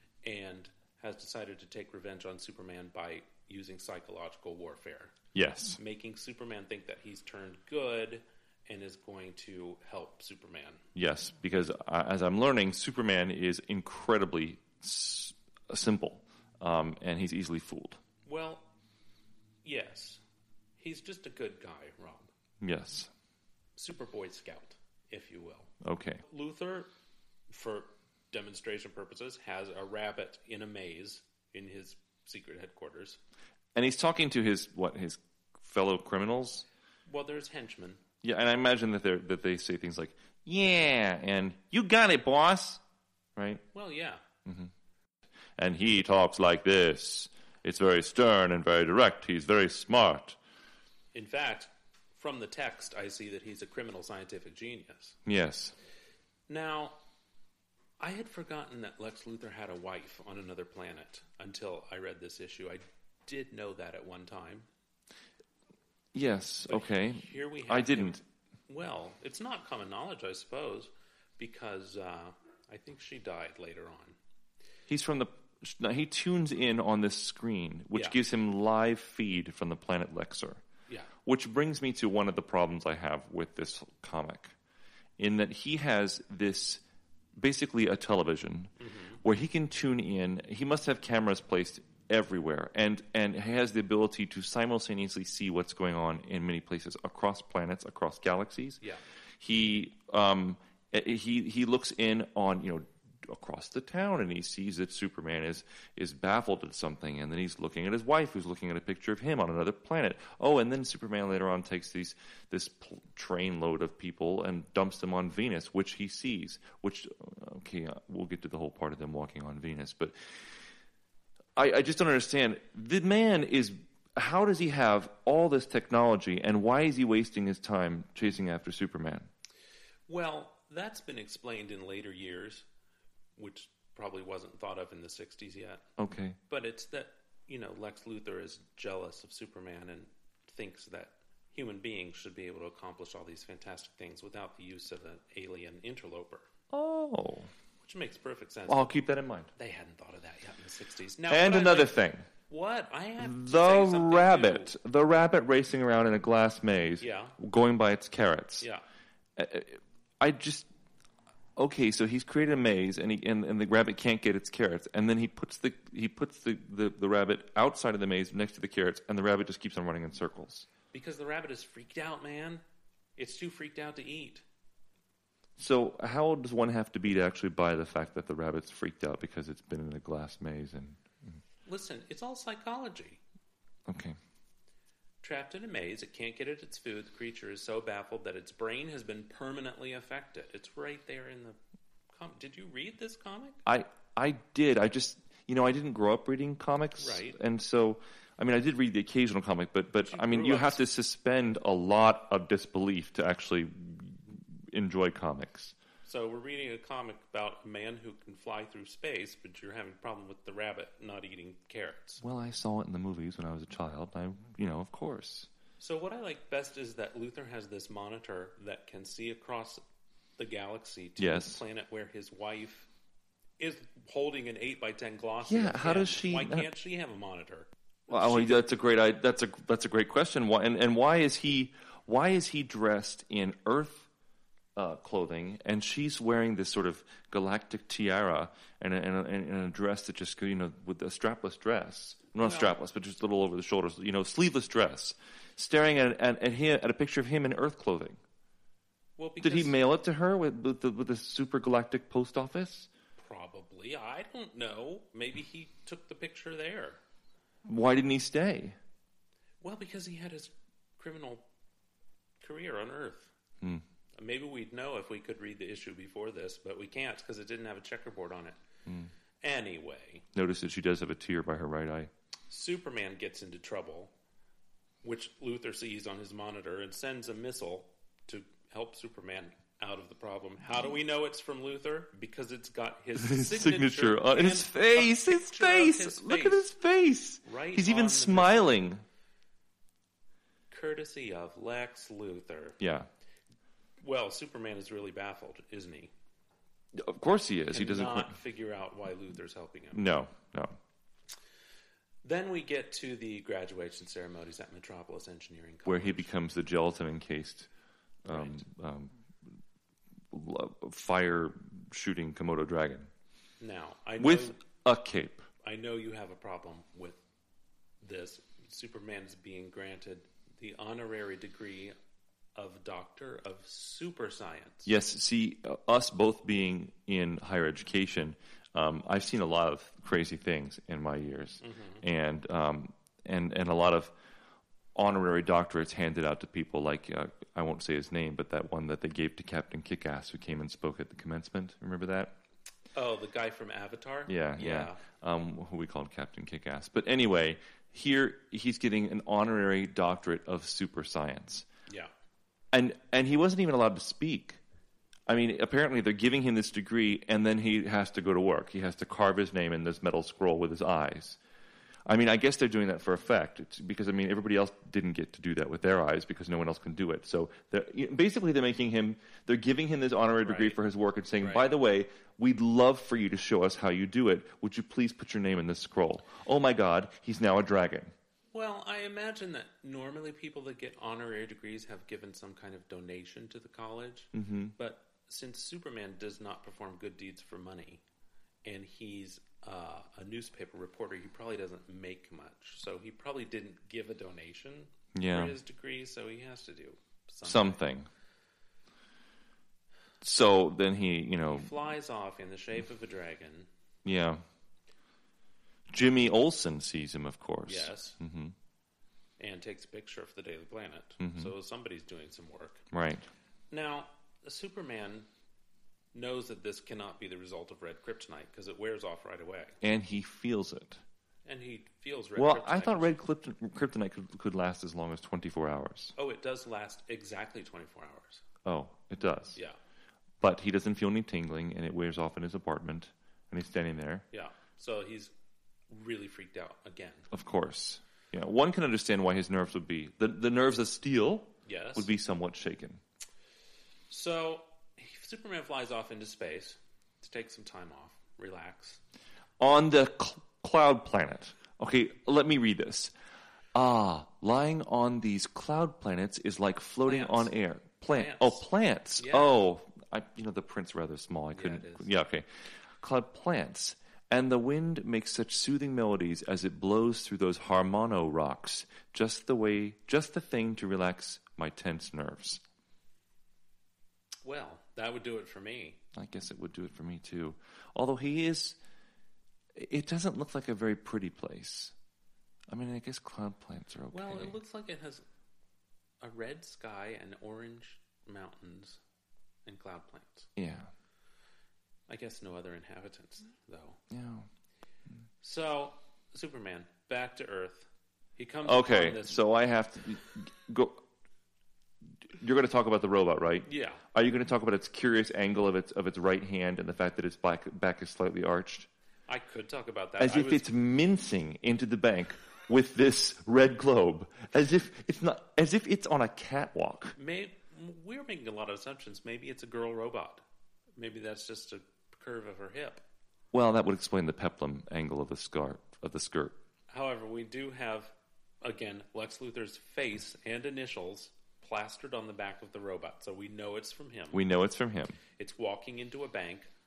and has decided to take revenge on Superman by using psychological warfare Yes. making Superman think that he's turned good and is going to help Superman. Yes, because uh, as I'm learning, Superman is incredibly s- uh, simple, um, and he's easily fooled. Well, yes. He's just a good guy, Rob. Yes. Super Boy Scout, if you will. Okay. Luther, for demonstration purposes, has a rabbit in a maze in his secret headquarters. And he's talking to his what his fellow criminals. Well, there's henchmen. Yeah, and I imagine that they that they say things like yeah, and you got it, boss, right? Well, yeah. And he talks like this. It's very stern and very direct. He's very smart. In fact, from the text, I see that he's a criminal scientific genius. Yes. Now, I had forgotten that Lex Luthor had a wife on another planet until I read this issue. I did know that at one time. Yes. okay. here we have I him. didn't. Well, it's not common knowledge, I suppose, because uh, I think she died later on. He's from the. No, he tunes in on this screen, which Yeah. gives him live feed from the planet Lexer. Yeah. Which brings me to one of the problems I have with this comic, in that he has this basically a television Mm-hmm. where he can tune in. He must have cameras placed everywhere, and and he has the ability to simultaneously see what's going on in many places across planets, across galaxies. Yeah. He um eh, he he looks in on you know across the town and he sees that Superman is is baffled at something and then he's looking at his wife who's looking at a picture of him on another planet. Oh, and then Superman later on takes these this pl- train load of people and dumps them on Venus, which he sees, which okay, uh, we'll get to the whole part of them walking on Venus, but I, I just don't understand. The man is. How does he have all this technology, and why is he wasting his time chasing after Superman? Well, that's been explained in later years, which probably wasn't thought of in the 60s yet. Okay. But it's that, you know, Lex Luthor is jealous of Superman and thinks that human beings should be able to accomplish all these fantastic things without the use of an alien interloper, Oh, which makes perfect sense. I'll keep that in mind. They hadn't thought of that yet in the 60s. Now, And what I another like- thing, What? I have to the say something rabbit, new. the rabbit racing around in a glass maze, Yeah. going by its carrots. Yeah. I just okay. So he's created a maze, and he and, and the rabbit can't get its carrots, and then he puts the he puts the, the the rabbit outside of the maze next to the carrots, and the rabbit just keeps on running in circles. Because the rabbit is freaked out, man. It's too freaked out to eat. So how old does one have to be to actually buy the fact that the rabbit's freaked out because it's been in a glass maze? And Listen, it's all psychology. okay, Trapped in a maze, it can't get at its food. The creature is so baffled that its brain has been permanently affected. It's right there in the. Com- Did you read this comic? I I did. I just you know I didn't grow up reading comics, Right. And so I mean I did read the occasional comic, but but I mean grew you up- have to suspend a lot of disbelief to actually enjoy comics. So we're reading a comic about a man who can fly through space, but you're having a problem with the rabbit not eating carrots. Well, I saw it in the movies when I was a child. I, you know, of course. So what I like best is that Luther has this monitor that can see across the galaxy to Yes. the planet where his wife is holding an eight by ten gloss. Yeah, how does she Why not- can't she have a monitor? Well, oh, that's a great. I, that's a that's a great question. Why and, and why is he why is he dressed in Earth uh, clothing and she's wearing this sort of galactic tiara and a, and, a, and a dress that just you know with a strapless dress, not strapless, but just a little over the shoulders, you know, sleeveless dress, staring at at, at him at a picture of him in Earth clothing. Well, because Did he mail it to her with with the, with the super galactic post office? Probably. I don't know. Maybe he took the picture there. Why didn't he stay? Well, because he had his criminal career on Earth. Hmm. Maybe we'd know if we could read the issue before this, but we can't because it didn't have a checkerboard on it. Hmm. Anyway, Notice that she does have a tear by her right eye. Superman gets into trouble, which Luther sees on his monitor and sends a missile to help Superman out of the problem. How do we know it's from Luther? Because it's got his signature, signature on and his face. a His picture of face. his Look at face. his face. Right He's on even the smiling. courtesy of Lex Luthor. Yeah. Well, Superman is really baffled, isn't he? Of course he is. He doesn't. not figure out why Luthor's helping him. No. No. Then we get to the graduation ceremonies at Metropolis Engineering College. Where he becomes the gelatin encased um, um, lo- fire shooting Komodo dragon now, I know, with a cape. I know you have a problem with this. Superman is being granted the honorary degree of Doctor of Super Science. Yes. See, uh, us both being in higher education, um, I've seen a lot of crazy things in my years, and um, and and a lot of honorary doctorates handed out to people like uh, I won't say his name, but that one that they gave to Captain Kickass who came and spoke at the commencement. Remember that? Oh, the guy from Avatar? Yeah, yeah. Um, who we called Captain Kickass. But anyway, here he's getting an honorary doctorate of super science, Yeah. and and he wasn't even allowed to speak. I mean, apparently they're giving him this degree, and then he has to go to work. He has to carve his name in this metal scroll with his eyes. I mean, I guess they're doing that for effect it's because I mean everybody else didn't get to do that with their eyes because no one else can do it. So they're, you- basically, they're making him, they're giving him this honorary degree for his work and saying, by the way, we'd love for you to show us how you do it. Would you please put your name in this scroll? Oh my God, he's now a dragon. Well, I imagine that normally people that get honorary degrees have given some kind of donation to the college. Mm-hmm. But since Superman does not perform good deeds for money, and he's uh, a newspaper reporter, he probably doesn't make much. So he probably didn't give a donation Yeah. for his degree, so he has to do something. Something. So then he, you know, Flies off in the shape of a dragon. yeah. Jimmy Olsen sees him, of course. Yes. Mm-hmm. And takes a picture of the day of the planet. So somebody's doing some work. Right. Now, Superman knows that this cannot be the result of red kryptonite because it wears off right away, And he feels it. and he feels red. Well, kryptonite. I thought red Krypton- kryptonite could, could last as long as 24 hours. Oh, it does last exactly twenty four hours. Oh, it does. Yeah, But he doesn't feel any tingling, and it wears off in his apartment, and he's standing there. yeah. So he's really freaked out again. Of course. Yeah, one can understand why his nerves would be the, the nerves of steel Yes. would be somewhat shaken. So he, Superman flies off into space to take some time off, relax. on the cl- cloud planet. Okay, let me read this. Ah, lying on these cloud planets is like floating Plants. on air. Plant. Plants. Oh, plants. Yeah. Oh, I, you know the print's rather small. I couldn't. it is. Yeah, okay. Cloud plants. And the wind makes such soothing melodies as it blows through those harmono rocks, just the way, just the thing to relax my tense nerves. Well, that would do it for me. I guess it would do it for me too. Although he is, it doesn't look like a very pretty place. I mean, I guess cloud plants are okay. Well, it looks like it has a red sky and orange mountains and cloud plants. yeah, I guess no other inhabitants, though. yeah. So, Superman, back to Earth. He comes upon Okay, this. so I have to go. You're going to talk about the robot, right? Yeah. Are you going to talk about its curious angle of its of its right hand and the fact that its back back is slightly arched, I could talk about that. as I if was- it's mincing into the bank with this red globe, as if it's not, as if it's on a catwalk. may, we're making a lot of assumptions. Maybe it's a girl robot. Maybe that's just a curve of her hip. Well, that would explain the peplum angle of the scarf of the skirt. However, we do have again Lex Luthor's face and initials plastered on the back of the robot, so we know it's from him. We know it's from him. It's walking into a bank.